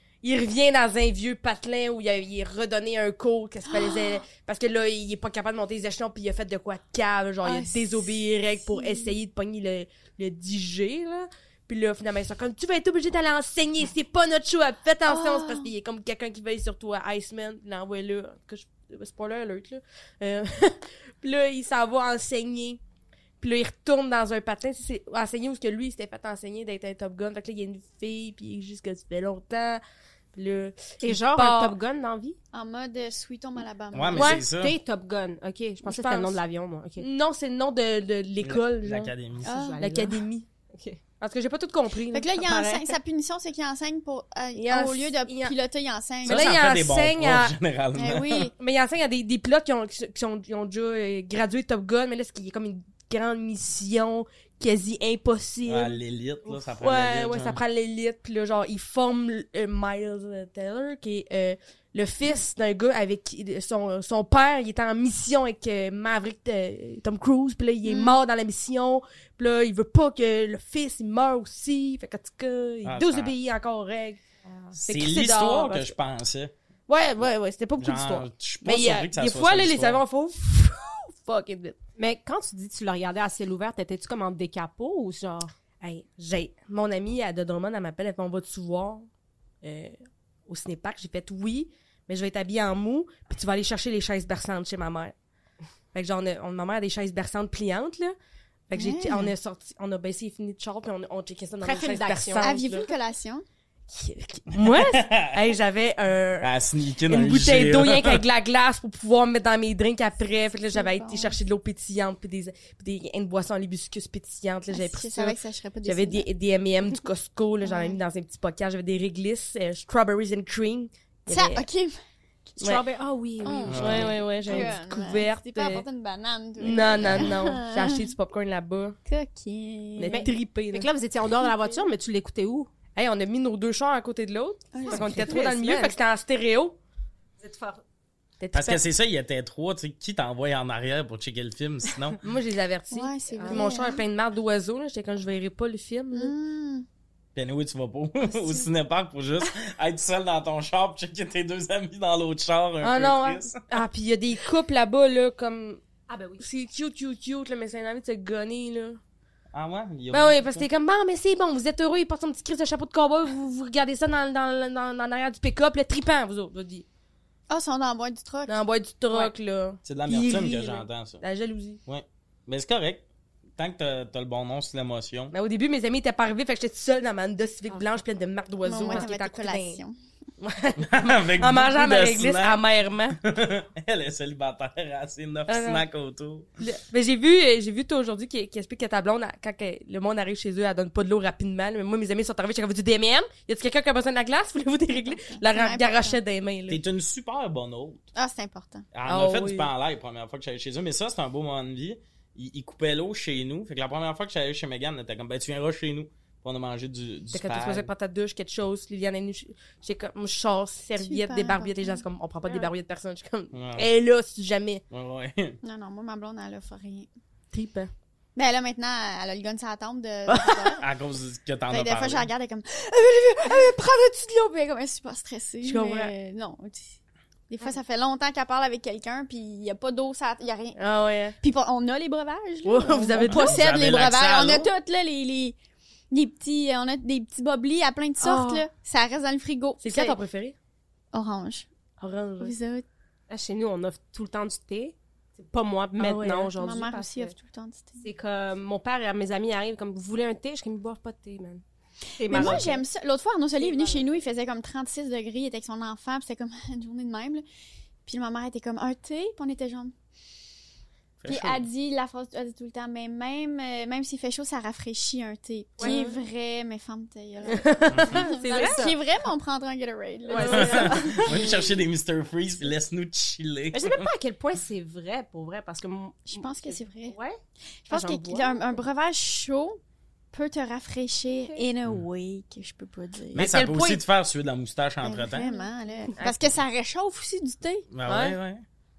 il revient dans un vieux patelin où il, a, il est redonné un cours fallait parce que là il est pas capable de monter les échelons puis il a fait de quoi de cave genre il Ah, a désobéi les règles pour essayer de pogner le, le 10G là puis là finalement ils sont comme tu vas être obligé d'aller enseigner c'est pas notre choix fais attention Ah. c'est parce qu'il y a comme quelqu'un qui veille sur toi Iceman puis l'envoie là que je spoiler alert là euh, puis là il s'en va enseigner puis là, il retourne dans un patin. C'est- enseigner où ce que lui, il s'était fait enseigner d'être un Top Gun. Fait que là, il y a une fille, puis juste que ça fait longtemps. Puis là, genre part. un Top Gun dans la vie? En mode euh, Sweet Home Alabama. Ouais, mais Ouais, c'est ça. T'es Top Gun. Ok, je pensais que c'était le nom de l'avion, moi. Non, c'est le nom de, de l'école. L'académie. Ah. L'académie. Ok. Parce que j'ai pas tout compris. Fait que là, il enseigne, sa punition, c'est qu'il enseigne pour, euh, Il au lieu de il en- piloter, il enseigne. Ça, Mais là, ça il fait des bons enseigne à- généralement. Eh oui. Mais il enseigne à des, des pilotes qui ont, qui, sont, qui ont déjà euh, gradué Top Gun, mais là, c'est qu'il y a comme une grande mission quasi impossible. Ah, l'élite, là, ça prend Ouais, l'élite, ouais, genre. ça prend l'élite. Puis là, genre, il forme euh, Miles Taylor, qui est euh, le fils d'un gars avec qui son, son père, il était en mission avec euh, Maverick euh, Tom Cruise. Puis là, il est Mm. mort dans la mission. Puis là, il veut pas que le fils, il meure aussi. Fait qu'en tout cas, il Ah, doit ça- encore aux règles. Que c'est l'histoire que je pensais. Ouais, ouais, ouais, c'était pas beaucoup d'histoire. Genre, je suis pas Mais il y a- surpris que ça des fois, là, les avions font fuck it vite. Mais quand tu dis que tu le regardais à ciel ouvert, t'étais-tu comme en décapot ou genre? Hey, j'ai mon amie à de Drummond, elle m'appelle, elle fait on va tu voir euh, au cinépark. J'ai fait oui, mais je vais être habillée en mou, puis tu vas aller chercher les chaises berçantes chez ma mère. Fait que genre, on a- on- ma mère a des chaises berçantes pliantes, là. Fait que j'ai, Ouais. on a sorti, on a baissé les finis de char, puis on, on checkait ça dans les chaises d'action. berçantes. Aviez-vous une collation? Moi, hey, j'avais un, une le bouteille d'eau rien qu'avec de la glace pour pouvoir mettre dans mes drinks après. Fait que là, j'avais bon. été chercher de l'eau pétillante, puis des, puis des une boisson à l'hibiscus pétillante. Là, j'avais Ah, pris je ça. savais que ça serait pas J'avais des, des M&M du Costco, là, j'en ai mis dans un petit pocket. J'avais des réglisses, euh, strawberries and cream. Ça, avait- ok. Strawberry. Ah oui, oui. Ah. oui. Ouais, ouais, ouais, j'avais une petite couverte. T'es pas euh, apporté une banane, toi. Non, non, non. J'ai acheté du popcorn là-bas. On a trippé, là. Fait que là, vous étiez en dehors de la voiture, mais tu l'écoutais où? Hey, on a mis nos deux chars à côté de l'autre. Ah, Parce qu'on était trop dans le milieu, fait que c'était en stéréo. Vous êtes fort. Parce que c'est ça, il était trois, tu sais, qui t'envoie en arrière pour checker le film, sinon? Moi, je les avertis. Ouais, c'est vrai. Puis mon char a hein. plein de marde d'oiseaux, là. J'étais quand je verrai pas le film, là. Puis anyway, tu vas pas au cinépark pour juste être seul dans ton char pour checker tes deux amis dans l'autre char un Ah peu non, hein. triste. Ah, puis il y a des couples là-bas, là, comme... Ah ben oui. C'est cute, cute, cute, là, mais c'est un envie de se gonner, là. Ah ouais? Il y a Ben oui, parce que t'es comme, bon, mais c'est bon, vous êtes heureux, il porte son petit crise de chapeau de cowboy, vous, vous regardez ça dans, dans, dans, dans l'arrière du pick-up, le tripant, vous autres, je dis. Ah, sont dans la boîte du truck. Dans la boîte du truck, là. C'est de l'amertume que j'entends, ça. La jalousie. Mais c'est correct. Tant que t'as- t'as le bon nom sur l'émotion. Mais au début, mes amis étaient pas arrivés, fait que j'étais seule dans ma Honda Civic Ah. blanche pleine de marques d'oiseaux Moi, parce qu'elle était tes à En mangeant ma réglisse snacks. amèrement. Elle est célibataire, elle a assez neuf Ah non. snacks autour. Le- Mais j'ai vu, euh, j'ai vu toi aujourd'hui qui, qui explique que ta blonde, quand que le monde arrive chez eux, elle donne pas de l'eau rapidement. Mais moi, mes amis sont arrivés, j'ai comme du DMM. Y a-t-il quelqu'un qui a besoin de la glace? Voulez-vous des régler? La garochait des mains. T'es une super bonne hôte. Ah, c'est important. Elle Ah m'a fait oui. du pain en l'air la première fois que j'allais chez eux, mais ça, c'est un beau moment de vie. Ils, ils coupaient l'eau chez nous. Fait que la première fois que j'allais chez Megan, elle était comme, ben, tu viendras chez nous. Puis on a mangé du, du T'as quand tu spag. faisais prendre ta douche, quelque chose, Liliane est venue, j'ai comme, je sors, serviette, des barbiettes, les gens, c'est comme, on prend pas des barbiettes de personne, je suis comme, Ouais. elle est là, si jamais. Ouais, ouais. Non, non, moi, ma blonde, elle a fait rien. Trippant. Ben là, maintenant, elle a le gun sur la tombe de... à cause que t'en as que des fois, parlé. je la regarde, elle est comme, euh, euh, prends-le-tu de l'eau? Puis elle est comme, elle est super stressée. Je comprends. mais non. tu- Des fois, ça fait longtemps qu'elle parle avec quelqu'un, puis il y a pas d'eau, ça, il y a rien. Ah ouais. Puis pour- on a les breuvages. là. On, vous avez on de possède Vous avez les breuvages. à On a toutes là les les les petits, on a des petits boblis à plein de sortes Ah. là. Ça reste dans le frigo. C'est quoi ton préféré? orange. Orange. Vous autres? Là, chez nous, on offre tout le temps du thé. C'est pas moi maintenant ouais, hein? aujourd'hui. Ma mère aussi offre tout le temps du thé. C'est comme mon père et mes amis arrivent comme vous voulez un thé, je suis comme ils boivent pas de thé, man. Mais moi, j'aime ça. L'autre fois, Arnaud Soli est venu chez nous, il faisait comme 36 degrés, il était avec son enfant, puis c'était comme une journée de même. Là. Puis ma mère était comme un thé, puis on était genre. Puis chaud. elle dit la phrase, elle dit tout le temps, mais même, euh, même s'il fait chaud, ça rafraîchit un thé. Qui Ouais. est vrai, mais femme ta gueule. C'est vrai? Qui est vrai, mais on prendra un Gatorade. là. Ouais, c'est ça. On va aller chercher des Mr. Freeze puis laisse-nous chiller. Mais je sais même pas à quel point c'est vrai, pour vrai, parce que... mon- Je pense que c'est vrai. Ouais? Je pense Ah, bois. un, breuvage chaud peut te rafraîchir in a way que je peux pas dire. Mais À ça peut point- aussi te faire suer de la moustache Ben, entre-temps. Vraiment, là. Parce que ça réchauffe aussi du thé. Ben ouais, ouais.